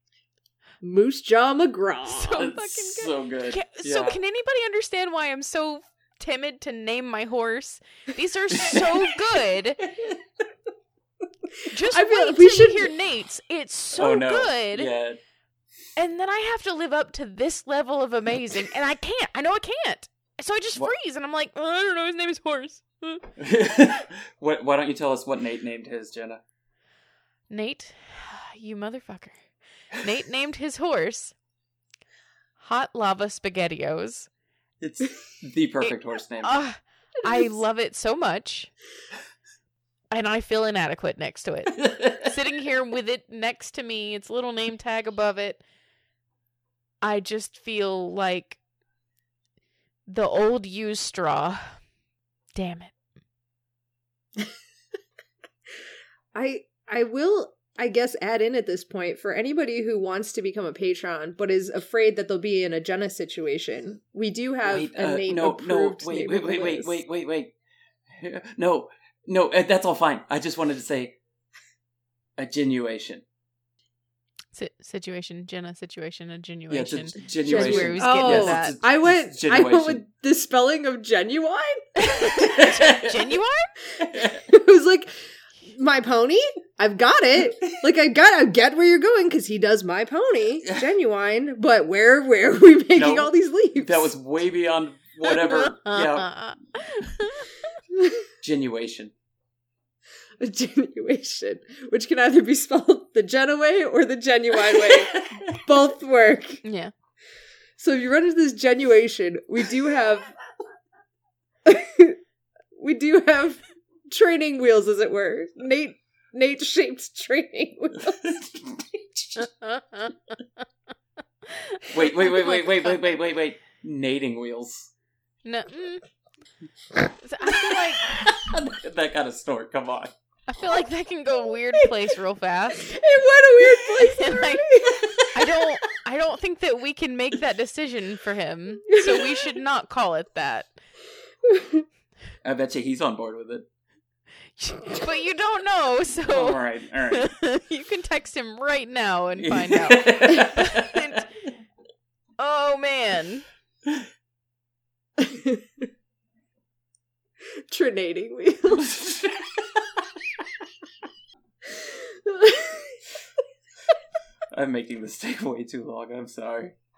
Moose Jaw McGraw. So fucking good. It's so good. Ca- So Yeah. Oh, can anybody understand why I'm so timid to name my horse? These are so good. Just I feel- wait we till should- you hear Nate's. It's so oh no. good. Yeah. And then I have to live up to this level of amazing, and I can't. I know I can't. So I just What- freeze, and I'm like, "Oh, I don't know. His name is Horse. Uh, what, why don't you tell us what Nate named his, Jenna? Nate, you motherfucker. Nate named his horse Hot Lava Spaghettios. It's the perfect horse name. Ugh, I love it so much, and I feel inadequate next to it. uh, Sitting here with it next to me, its little name tag above it. I just feel like the old used straw. Damn it. I I will I guess add in at this point for anybody who wants to become a patron but is afraid that they'll be in a Jenna situation. We do have Wait, a uh, name no, no, approved name wait, wait, on wait, the wait, list. wait, wait, wait. No, no, uh, that's all fine. I just wanted to say a genuation. Si- situation, Jenna situation, a Yeah, it's a genuation. where genuation. he was getting Oh, at that. I went It's a I went with genuation. the spelling of genuine. Genuine? it was like my pony. I've got it. Like I got I get where you're going cuz he does my pony. Genuine, but where where are we making No, all these leaps? that was way beyond whatever. yeah, genuation. a genuation, which can either be spelled the Jenna way or the genuine way. Both work. yeah. So if you run into this genuation, we do have we do have training wheels, as it were. Nate Nate shaped training wheels. wait, wait, wait, wait, wait, wait, wait, wait, wait. Nating wheels. No, mm. So I feel like that got a snort. Come on. I feel like that can go a weird place real fast. It went a weird place. And, like, already. I don't I don't think that we can make that decision for him. So we should not call it that. I bet you he's on board with it. But you don't know, All so right, all right. you can text him right now and find out. And- oh man. Trinating wheels. I'm making this take way too long. I'm sorry.